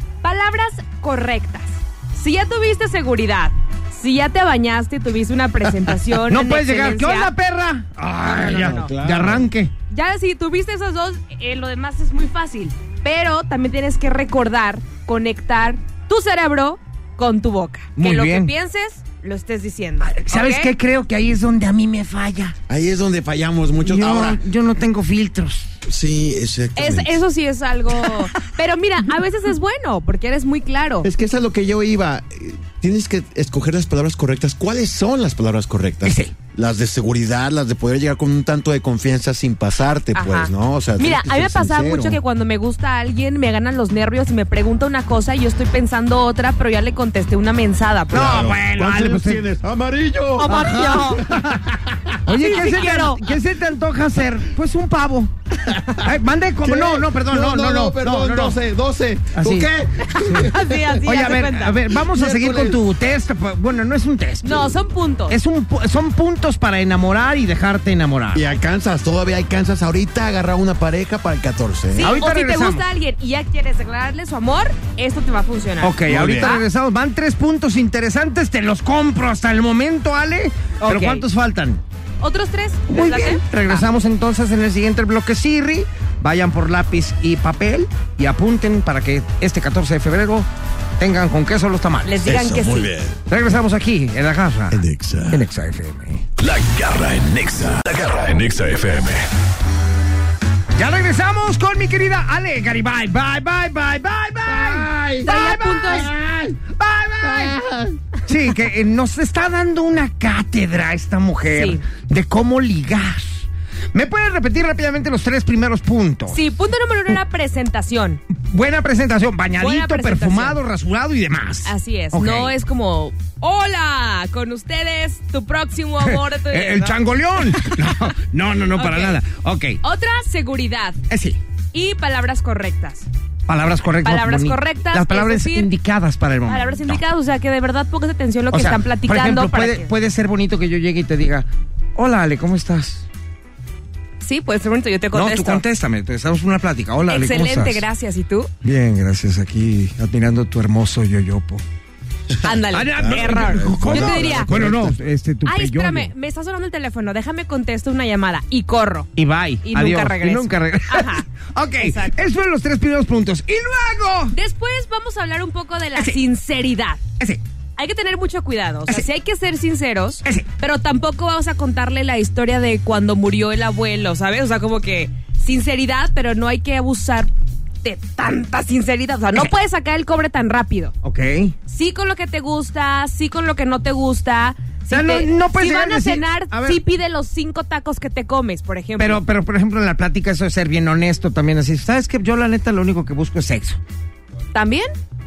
Palabras correctas. Si ya tuviste seguridad, si ya te bañaste y tuviste una presentación. No en puedes llegar. ¿Qué excelencia, onda, perra? Ay, no, ya, no. de arranque. Ya si tuviste esas dos, eh, lo demás es muy fácil. Pero también tienes que recordar, conectar tu cerebro con tu boca. Muy que lo bien. Ah, que pienses, lo estés diciendo. ¿Sabes ¿ok? qué? Creo que ahí es donde a mí me falla. Ahí es donde fallamos muchos. Yo, Ahora, yo no tengo filtros. sí, Es- exactamente. eso sí es algo. Pero mira, a veces es bueno porque eres muy claro. Es que es a lo que yo iba. Eh, Tienes que escoger las palabras correctas. ¿Cuáles son las palabras correctas? Sí. Las de seguridad, las de poder llegar con un tanto de confianza sin pasarte, Ajá. pues, ¿no? O sea, Mira, tienes que a mí me ser pasaba sincero. mucho que cuando me gusta alguien me ganan los nervios y me pregunta una cosa y yo estoy pensando otra, pero ya le contesté una mensada. pues. No, bueno, ¿Cuántos Ale, años pues, eh, tienes? ¡Amarillo! Amarillo. Oye, Sí, ¿qué, sí se te, quiero. ¿qué se te antoja hacer? Pues un pavo. Ay, mande como. ¿Qué? No, no, perdón, no, no, no. no, perdón, no, no. 12, 12. ¿Tú Así. qué? Así, así. Oye, haz a de ver, cuenta. a ver, vamos a seguir con tu test. pa- Bueno, no es un test. No, son puntos. Es un, pu- son puntos para enamorar y dejarte enamorar. Y alcanzas, todavía alcanzas ahorita agarrar una pareja para el 14. ¿eh? Sí, Ahorita o si te regresamos. gusta alguien y ya quieres declararle su amor, esto te va a funcionar. Ok, ahorita bien. regresamos. Van tres puntos interesantes. Te los compro hasta el momento, Ale. Pero Ok. ¿cuántos faltan? ¿Otros tres? ¿Les Muy late? bien. Regresamos entonces en el siguiente bloque, Siri. Vayan por lápiz y papel y apunten para que este 14 de febrero tengan con queso los Ah, tamales. Les digan Eso, que muy sí. bien. Regresamos aquí, en la casa. En Exa. En Exa FM. La garra en Nexa. La garra en Nexa FM. Ya regresamos con mi querida Ale Garibay. Bye, bye, bye, bye, bye. Bye, Traía bye. Bye, bye. Sí, que eh, nos está dando una cátedra esta mujer Sí. de cómo ligar. ¿Me puedes repetir rápidamente los tres primeros puntos? Sí, punto número uno era presentación. Buena presentación, bañadito, Buena presentación. perfumado, rasurado y demás. Así es. Ok. No es como, hola, con ustedes, tu próximo amor de tu vida", Eh, El ¿no? changoleón. No, no, no, no para Ok. nada. Ok. Otra, seguridad. Eh, sí. Y palabras correctas. Palabras correctas. Palabras boni- correctas, Las palabras es decir, indicadas para el momento. Palabras indicadas, o sea, que de verdad pongas atención a lo O que sea, están platicando. Por ejemplo, para puede, que- puede ser bonito que yo llegue y te diga, hola Ale, ¿cómo estás? Sí, puede ser bonito, yo te contesto. No, tú contéstame, te estamos en una plática. Hola Ale, ¿cómo estás? Excelente, gracias. ¿Y tú? Bien, gracias. Aquí admirando tu hermoso yoyopo. Ándale. Ah, no, Error. ¿cómo? Yo te diría, Bueno, no, este tu ay, peyoyo. espérame, me está sonando el teléfono, déjame contesto una llamada y corro. Y bye. Y nunca Adiós. Y regreso. nunca regreso. Ajá. ok, Exacto. esos fueron los tres primeros puntos. Y luego. Después vamos a hablar un poco de la sinceridad. Ese. Hay que tener mucho cuidado, o sea, Ese. sí hay que ser sinceros, Ese. pero tampoco vamos a contarle la historia de cuando murió el abuelo, ¿sabes? O sea, como que sinceridad, pero no hay que abusar de tanta sinceridad, o sea, no Ese. puedes sacar el cobre tan rápido. Ok. Sí con lo que te gusta, sí con lo que no te gusta. Si, O sea, no- te- no puedes si llegar van a a decir, cenar, a ver. sí pide los cinco tacos que te comes, por ejemplo. Pero, pero, por ejemplo, en la plática, eso de ser bien honesto también, así. ¿Sabes que Yo, la neta, lo único que busco es sexo. ¿También?